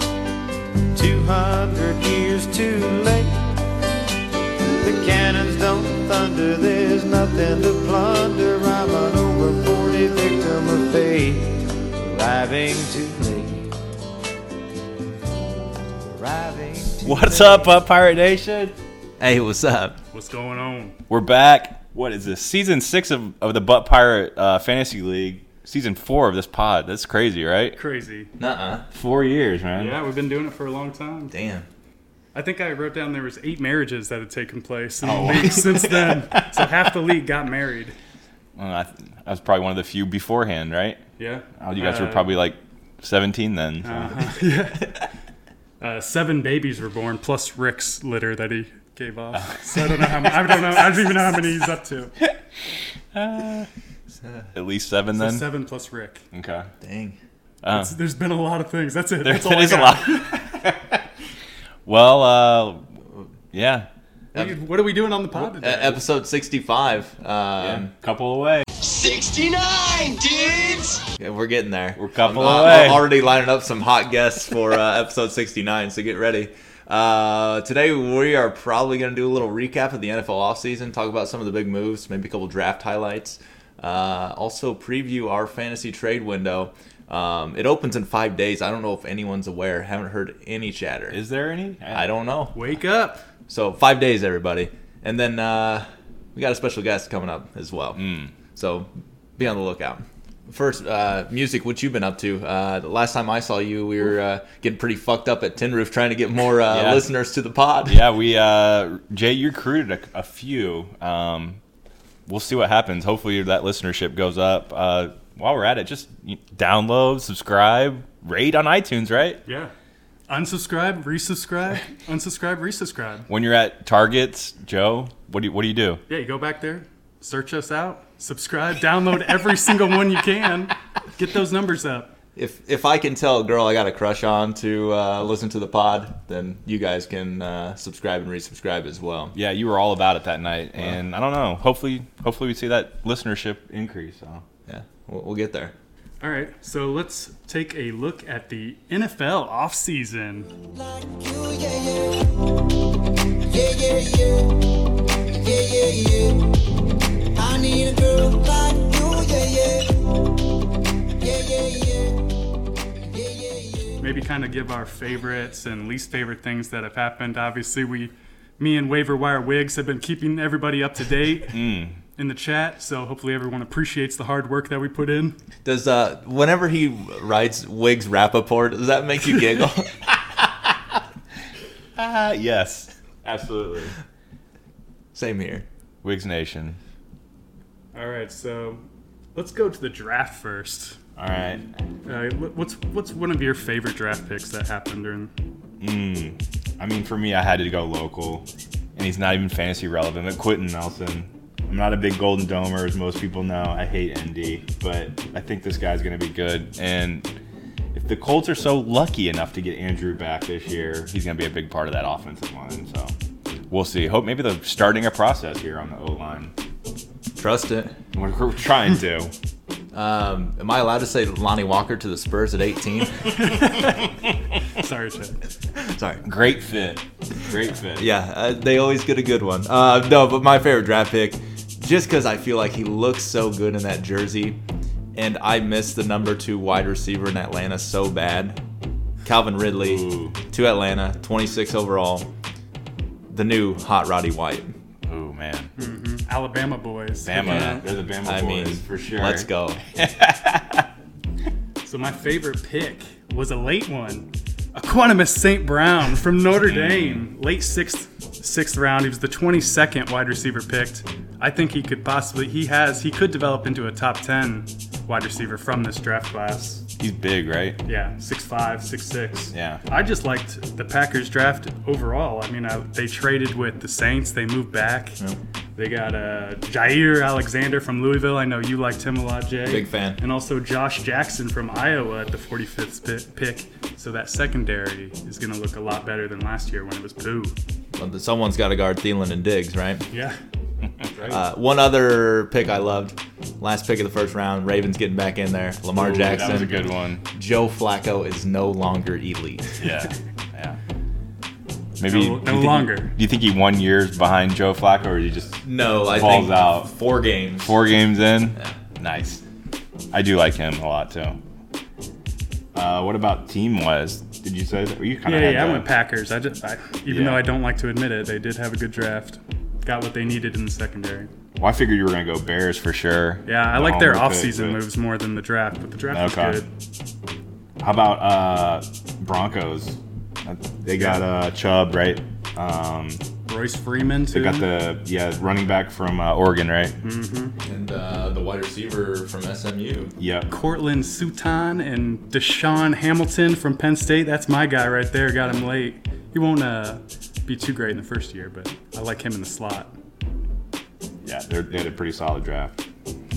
pirate, 200 years too late. The cannons don't thunder, there's nothing to plunder. I'm an over 40 victim of fate, arriving too late. Arriving too What's up, Up Pirate Nation? Hey, what's up? What's going on? We're back. What is this? Season six of, of the Butt Pirate uh, Fantasy League. Season four of this pod. That's crazy, right? Crazy. Nuh-uh. Four years, man. Yeah, we've been doing it for a long time. Damn. I think I wrote down there was eight marriages that had taken place in Oh. the league since then. So half the league got married. Well, I, th- I was probably one of the few beforehand, right? Yeah. Oh, you guys Uh, were probably like 17 then. so. uh, seven babies were born plus Rick's litter that he gave off. So I don't know how many, I don't know I don't even know how many he's up to. At least seven So then? seven plus Rick. Okay. Dang. Uh, So there's been a lot of things. That's it. That's all that I is a got. lot. well, uh, yeah. What are you- What are we doing on the E-, pod Uh, today? episode 65. Um, couple away. 69, dudes! yeah, We're getting there. We're a couple I'm, uh, I'm away. already lining up some hot guests for uh, episode 69, so get ready. Uh, today, we are probably going to do a little recap of the NFL offseason, talk about some of the big moves, maybe a couple draft highlights. Uh, also, preview our fantasy trade window. Um, it opens in five days. I don't know if anyone's aware. Haven't heard any chatter. Is there any? I don't know. Wake up. So five days, everybody, and then uh, we got a special guest coming up as well. Hmm. So be on the lookout. First, uh, music. What you been up to? Uh, the last time I saw you, we were uh, getting pretty fucked up at Tin Roof, trying to get more uh, Yeah. listeners to the pod. yeah, we uh, Jay, you recruited a, a few. Um, we'll see what happens. Hopefully, that listenership goes up. Uh, while we're at it, just you- download, subscribe, rate on iTunes. Right Yeah. Unsubscribe, resubscribe, unsubscribe, resubscribe. when you're at Targets, Joe, what do you, what do you do? Yeah, you go back there, search us out, subscribe, download every single one you can, get those numbers up. If if I can tell a girl I got a crush on to uh, listen to the pod, then you guys can uh, subscribe and resubscribe as well. Yeah, you were all about it that night, and I don't know. Hopefully, hopefully we see that listenership increase. So. Yeah, we'll, we'll get there. All right, so let's take a look at the NFL offseason. Like you, yeah, yeah. Yeah, yeah, yeah. Yeah, yeah, yeah. I need a girl like you, yeah, yeah. Yeah, yeah, yeah. Yeah, yeah, yeah. Maybe kind of give our favorites and least favorite things that have happened. Obviously, we, me and Waiver Wire Wigs have been keeping everybody up to date in the chat, so hopefully everyone appreciates the hard work that we put in. Does uh, whenever he rides Wiggs Rappaport, does that make you giggle? Ah, yes, absolutely. Same here. Wigs Nation. All right, so let's go to the draft first. All right. All right, wh- what's what's one of your favorite draft picks that happened during Hmm. I mean, for me, I had to go local, and he's not even fantasy relevant. But Quentin Nelson, I'm not a big Golden Domer, as most people know. I hate ND, but I think this guy's going to be good. And if the Colts are so lucky enough to get Andrew back this year, he's going to be a big part of that offensive line. So we'll see. Hope maybe they're starting a process here on the O line. Trust it. We're, we're trying to. Um, am I allowed to say Lonnie Walker to the Spurs at 18? Sorry, Chad. Sorry. Great fit. Great fit. Yeah, uh, they always get a good one. Uh, no, but my favorite draft pick, just because I feel like he looks so good in that jersey, and I miss the number two wide receiver in Atlanta so bad. Calvin Ridley Ooh. to Atlanta, 26 overall. The new hot Roddy White. Oh man. Alabama boys. Bama. Hmm. Yeah. They're the Bama I boys mean, for sure. Let's go. So my favorite pick was a late one. Equanimous St. Brown from Notre Dame. Late sixth sixth round. He was the 22nd wide receiver picked. I think he could possibly he has he could develop into a top 10 wide receiver from this draft class. He's big, right? Yeah, six five, six six. Yeah. I just liked the Packers draft overall. I mean, I, they traded with the Saints. They moved back. They got uh, Jair Alexander from Louisville. I know you liked him a lot, Jay. Big fan. And also Josh Jackson from Iowa at the 45th pi- pick. So that secondary is going to look a lot better than last year when it was poo. Someone's got to guard Thielen and Diggs, right? Yeah. Uh, one other pick I loved, Last pick of the first round. Ravens getting back in there. Lamar Jackson. That was a good one. Joe Flacco is no longer elite. Yeah. yeah. Maybe No, do you no think- longer. Do you think he won years behind Joe Flacco, or did he just No, I Falls think out. four games. four games in? Nice. I do like him a lot too. Uh, what about team wise? Did you say that? You kind of Yeah, had yeah, I that. went Packers. I just, I, even Yeah. though I don't like to admit it, they did have a good draft. Got what they needed in the secondary. Well, I figured you were gonna go Bears for sure. Yeah, I The like their homer pick, offseason but- moves more than the draft, but the draft Okay. was good. How about uh, Broncos? Uh, They got uh, Chubb, right? Um, Royce Freeman too. they got the yeah running back from uh, Oregon, right? Mm-hmm. And uh, the wide receiver from SMU. Yep. Cortland Sutton and Deshaun Hamilton from Penn State. That's my guy right there. Got him late. He won't uh, be too great in the first year, but I like him in the slot. Yeah, they're, they had a pretty solid draft.